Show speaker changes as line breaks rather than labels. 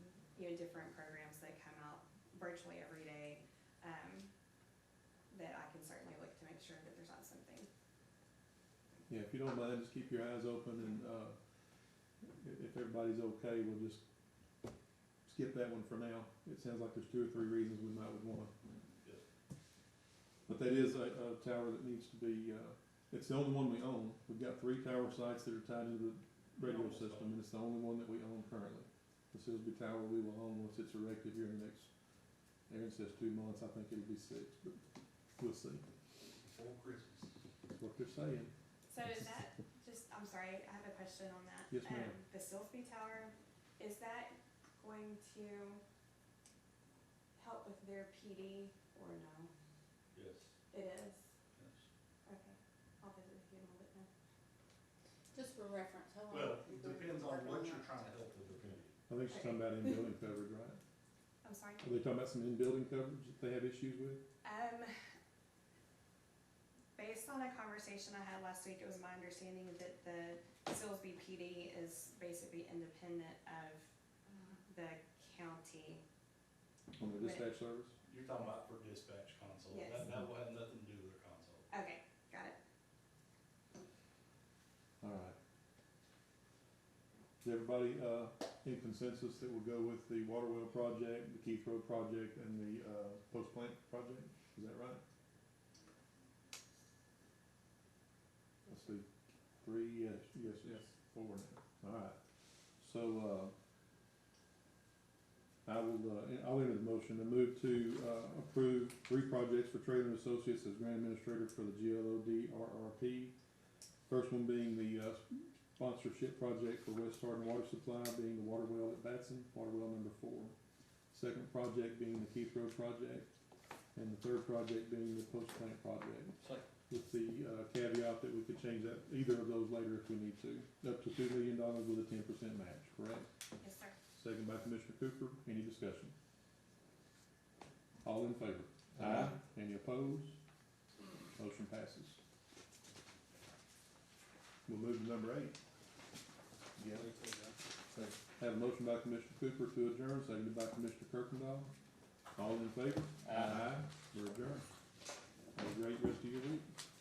different programs that come out virtually every day, um, that I can certainly look to make sure that there's not something.
Yeah, if you don't mind, just keep your eyes open and, uh, i- if everybody's okay, we'll just skip that one for now. It sounds like there's two or three reasons we might would wanna.
Yes.
But that is a, a tower that needs to be, uh, it's the only one we own. We've got three tower sites that are tied into the radio
Almost
system, and it's the only one that we own currently. The Sisby Tower we will own once it's erected here in the next, Aaron says two months, I think it'll be six, but we'll see.
Before Christmas.
That's what they're saying.
So is that, just, I'm sorry, I have a question on that.
Yes, ma'am.
Um, The Silsby Tower, is that going to help with their PD or no?
Yes.
It is,
Yes.
okay, I'll visit with you in a little bit then.
Just for reference, how
Well,
long?
it depends on what you're trying to
do.
help with the community.
I think she's talking about in-building coverage, right?
I'm sorry?
Are they talking about some in-building coverage that they have issues with?
Um, based on a conversation I had last week, it was my understanding that the Silsby PD is basically independent of the county.
On the dispatch service?
You're talking about for dispatch console,
Yes.
that, that will have nothing to do with their console.
Okay, got it.
All right. Is everybody, uh, in consensus that we'll go with the water well project, the Keith Road project, and the, uh, post plant project? Is that right? Let's see, three, yes, yes, yes, four now. All right. So, uh, I will, uh, I'll enter the motion to move to, uh, approve three projects for Trailer and Associates as grant administrator for the GLODRRP. First one being the uh, sponsorship project for West Hardin Water Supply, being the water well at Batson, water well number four. Second project being the Keith Road project, and the third project being the post plant project. With the uh, caveat that we could change that, either of those later if we need to, up to two million dollars with a ten percent match, correct?
Yes, sir.
Second by Commissioner Cooper, any discussion? All in favor?
Aye.
Any opposed? Motion passes. We'll move to number eight. Yeah. Have a motion by Commissioner Cooper to adjourn, seconded by Commissioner Kirkendall. All in favor?
Aye.
We're adjourned. Have a great rest of your week.